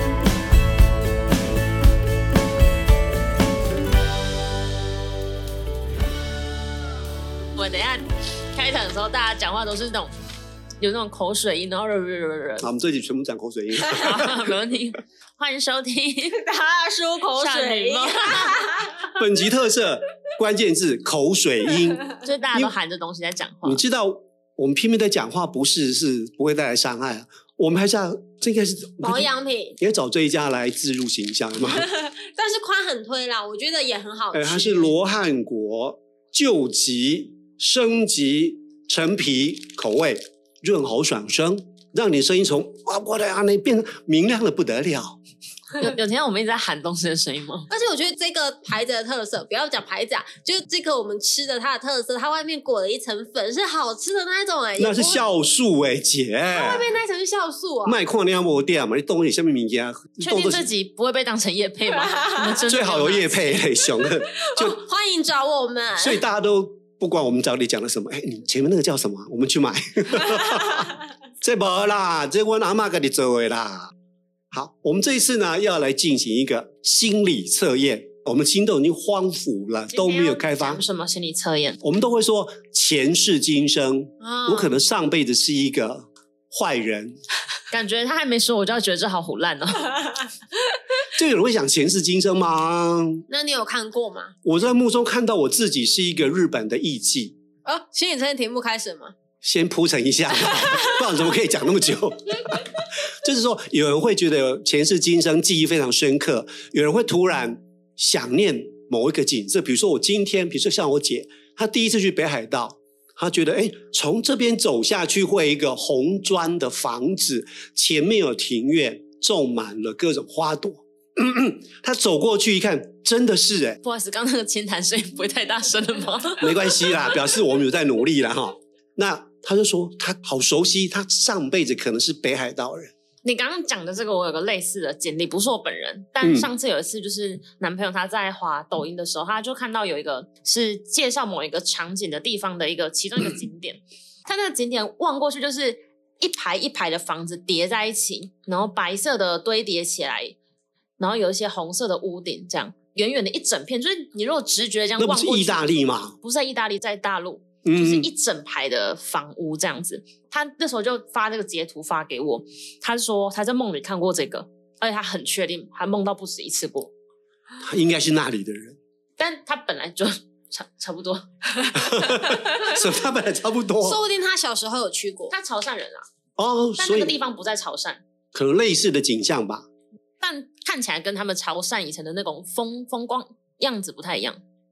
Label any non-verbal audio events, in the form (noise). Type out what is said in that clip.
我等一下开场的时候，大家讲话都是那种有那种口水音，然后好，我们这一集全部讲口水音。 (laughs) 好没问题。欢迎收听《大叔口少水女梦》，本集特色关键字口水音。就是大家都含着东西在讲话你。知道我们拼命的讲话，不是是不会带来伤害，我们还是要这应该是 (laughs) 保，养品，应该找这一家来自入形象嘛。(laughs) (laughs) 但是宽很推啦，我觉得也很好吃。呃，它是罗汉果救急升级陈皮口味，润喉爽声，让你声音从哇哇的啊那变明亮的不得了。有有听到我们一直在喊东西的声音吗？而且我觉得这个牌子的特色，不要讲牌子啊，就是这个我们吃的它的特色，它外面裹了一层粉，是好吃的那一种哎、那是也不会酵素哎、姐，外面那一层是酵素啊，卖矿那摩店嘛，你动你下面名家，确动定作自己不会被当成叶配吗？我们真的最好有叶配 (laughs) 嘞，熊的。就哦 (laughs) 欢迎找我们。所以大家都不管我们找你讲了什么，哎，你前面那个叫什么啊？我们 (laughs) 去买。这没啦，这我阿妈给你做的啦。好，我们这一次呢要来进行一个心理测验，我们心都已经荒芜了，今都天没有要开发讲。什么心嗯理测验？我们都会说前世今生，啊我可能上辈子是一个坏人，感觉他还没说，我就要觉得这好胡烂哦。 (laughs) 就有人会想前世今生吗？那你有看过吗？我在梦中看到我自己是一个日本的艺妓，哦，心理测验题目开始了吗？先铺陈一下嘛，不然怎么可以讲那么久？ (laughs) 就是说，有人会觉得前世今生记忆非常深刻，有人会突然想念某一个景色，比如说我今天，比如说像我姐，她第一次去北海道，她觉得哎，诶从这边走下去会有一个红砖的房子，前面有庭院，种满了各种花朵。 (clears throat) 她走过去一看，真的是哎、诶不好意思，刚刚那个清谈声音不会太大声了吗？没关系啦，表示我们有在努力啦哈。那他就说他好熟悉，他上辈子可能是北海道人，你刚刚讲的这个，我有个类似的经历，不是我本人，但嗯上次有一次，就是男朋友他在滑抖音的时候，他就看到有一个是介绍某一个场景的地方的一个其中一个景点，他那个景点望过去就是一排一排的房子叠在一起，然后白色的堆叠起来，然后有一些红色的屋顶，这样远远的一整片，就是你如果直觉这样那望不过是去，意大利吗？不是在意大利，在大陆。就是嗯一，整排的房屋这样子。他那时候就发这个截图发给我，他说他在梦里看过这个，而且他很确定，他梦到不止一次过。他应该是那里的人，但他本来就 (laughs) 差差不多，所以他本来差不说多不定他小时候有去过。他潮汕人啊，哦，但所那个地以方不在潮汕，可能类似的景象吧。但看起来跟他们潮汕以前的那种风风光样子不太一样。